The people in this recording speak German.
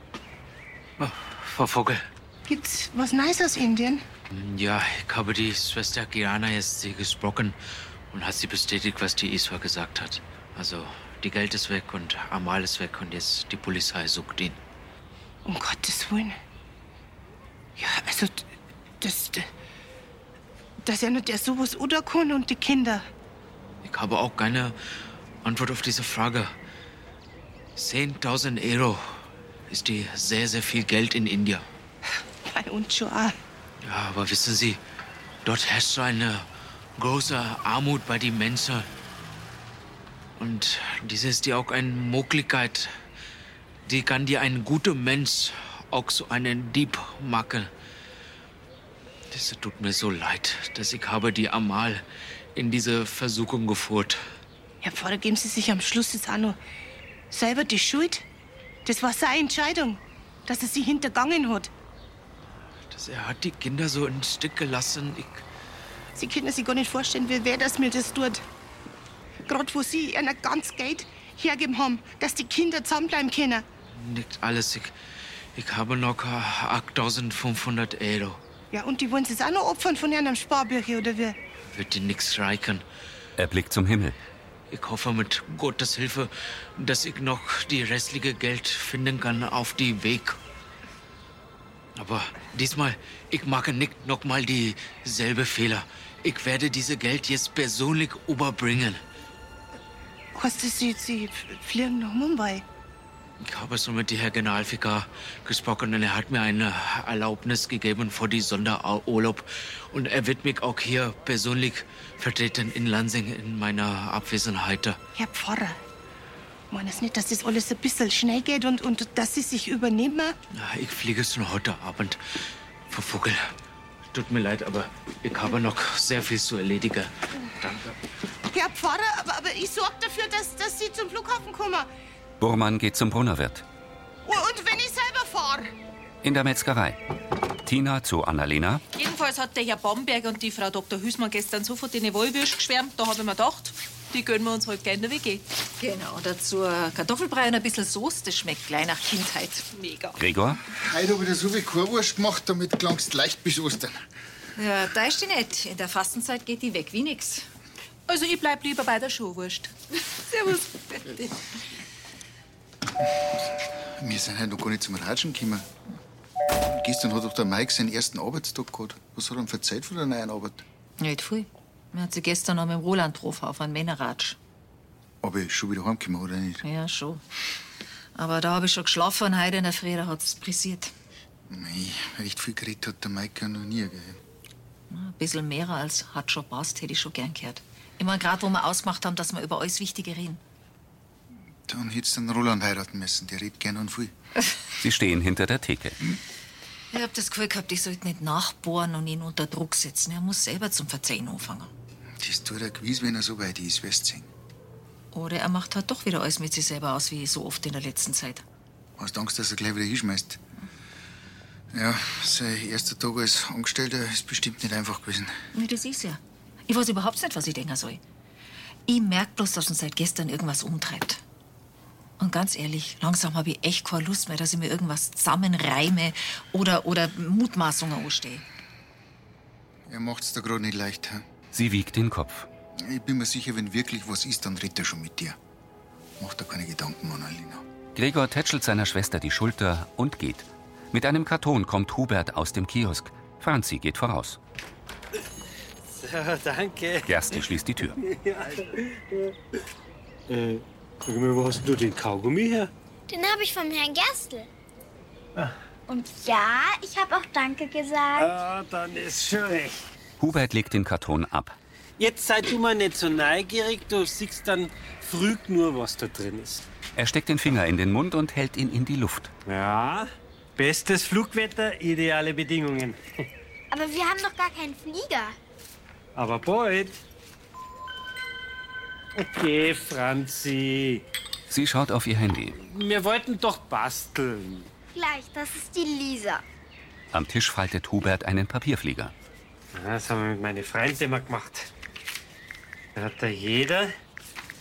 Frau Vogel, Gibt's was Neues aus Indien? ja, ich habe die Schwester Kirana jetzt sie gesprochen und hat sie bestätigt, was die Iswa gesagt hat. Also, die Geld ist weg und Amal ist weg und jetzt die Polizei sucht ihn. Um Gottes Willen. Ja, also, d- das. d- Dass er nur der sowas oder kann und die Kinder. Ich habe auch keine Antwort auf diese Frage. 10.000 Euro ist die sehr, sehr viel Geld in Indien. Bei uns schon auch. Ja, aber wissen Sie, dort herrscht so eine große Armut bei den Menschen. Und diese ist ja auch eine Möglichkeit, die kann dir ein guter Mensch auch so einen Dieb machen. Das tut mir so leid, dass ich habe die Amal in diese Versuchung geführt. Herr Pfarrer, geben Sie sich am Schluss jetzt auch noch selber die Schuld? Das war seine Entscheidung, dass er sie hintergangen hat. Dass er hat die Kinder so in Stück gelassen. Ich, Sie können sich gar nicht vorstellen, wie wer das mir das tut. Gerade wo Sie einer ganz Geld hergeben haben, dass die Kinder zusammenbleiben können. nicht alles. Ich, ich habe noch äh, 8.500 Euro. Ja, und die wollen Sie jetzt auch noch opfern von einem Sparbücher, oder wie? Wird dir nichts reichen. Er blickt zum Himmel. Ich hoffe mit Gottes Hilfe, dass ich noch die restliche Geld finden kann auf die Weg. Aber diesmal, ich mache nicht nochmal dieselbe Fehler. Ich werde diese Geld jetzt persönlich überbringen. Heißt das, Sie, Sie fliegen nach Mumbai? Ich habe so mit dem Herrn Generalvikar gesprochen und er hat mir eine Erlaubnis gegeben für die Sonderurlaub. Und er wird mich auch hier persönlich vertreten in Lansing in meiner Abwesenheit. Herr Pfarrer, meinen Sie nicht, dass das alles ein bisschen schnell geht und, und dass Sie sich übernehmen? Na, Ich fliege schon heute Abend. Frau Vogel, tut mir leid, aber ich habe noch sehr viel zu erledigen. Danke. Herr Pfarrer, aber, aber ich sorge dafür, dass, dass Sie zum Flughafen kommen. Burmann geht zum Brunnerwirt. Und, und wenn ich selber fahre? In der Metzgerei. Tina zu Annalena. Jedenfalls hat der Herr Bamberg und die Frau Dr. Hüsmann gestern so von den Wollwürsch geschwärmt, da habe ich mir gedacht, die gönnen wir uns heute gleich in der WG. Genau, dazu ein Kartoffelbrei und ein bisschen Soße, das schmeckt gleich nach Kindheit. Mega. Gregor. Heute habe ich dir so viel Kurwurst gemacht, damit klangst leicht bis Ostern. Ja, da ist die nicht. In der Fastenzeit geht die weg wie nix. Also ich bleib lieber bei der Schuhwurst. Servus. Wir sind heute noch gar nicht zum Ratschen gekommen. Gestern hat doch der Mike seinen ersten Arbeitstag gehabt. Was hat er ihm verzeiht von der neuen Arbeit? Nicht viel. Man hat sie gestern noch mit dem Roland getroffen auf einen Männerratsch. Aber ich schon wieder heimgekommen, oder nicht? Ja, schon. Aber da habe ich schon geschlafen und heute in der Früh, da hat es pressiert. Nee, recht viel geredet hat der Mike ja noch nie, gell? Ein bisschen mehr als hat schon passt, hätte ich schon gern gehört. Ich meine, gerade wo wir ausgemacht haben, dass wir über alles Wichtige reden. Dann hättest du den Roland heiraten müssen. Der redet gern und viel. Sie stehen hinter der Theke. Ich habe das Gefühl gehabt, ich sollte nicht nachbohren und ihn unter Druck setzen. Er muss selber zum Verzeihen anfangen. Das tut er gewiss, wenn er so weit ist, wirst du sehen. Oder er macht halt doch wieder alles mit sich selber aus, wie so oft in der letzten Zeit. Hast Angst, dass er gleich wieder hinschmeißt? Ja, sein erster Tag als Angestellter ist bestimmt nicht einfach gewesen. Nee, das ist ja. Ich weiß überhaupt nicht, was ich denken soll. Ich merke bloß, dass uns seit gestern irgendwas umtreibt. Und ganz ehrlich, langsam habe ich echt keine Lust mehr, dass ich mir irgendwas zusammenreime oder, oder Mutmaßungen anstehe. Er macht's da gerade nicht leicht. He? Sie wiegt den Kopf. Ich bin mir sicher, wenn wirklich was ist, dann redet er schon mit dir. Mach dir keine Gedanken, Annalena. Gregor tätschelt seiner Schwester die Schulter und geht. Mit einem Karton kommt Hubert aus dem Kiosk. Franzi geht voraus. So, danke. Gerste schließt die Tür. Ja. Äh, sag mal, wo hast denn du den Kaugummi her? Den habe ich vom Herrn Gerstl. Und ja, ich habe auch Danke gesagt. Ah, dann ist schon recht. Hubert legt den Karton ab. Jetzt sei du mal nicht so neugierig, du siehst dann früh nur, was da drin ist. Er steckt den Finger in den Mund und hält ihn in die Luft. Ja, bestes Flugwetter, ideale Bedingungen. Aber wir haben noch gar keinen Flieger. Aber bald. Okay, Franzi. Sie schaut auf ihr Handy. Wir wollten doch basteln. Gleich, das ist die Lisa. Am Tisch faltet Hubert einen Papierflieger. Ja, Ah, Das haben wir mit meinen Freunden immer gemacht. Da hat da jeder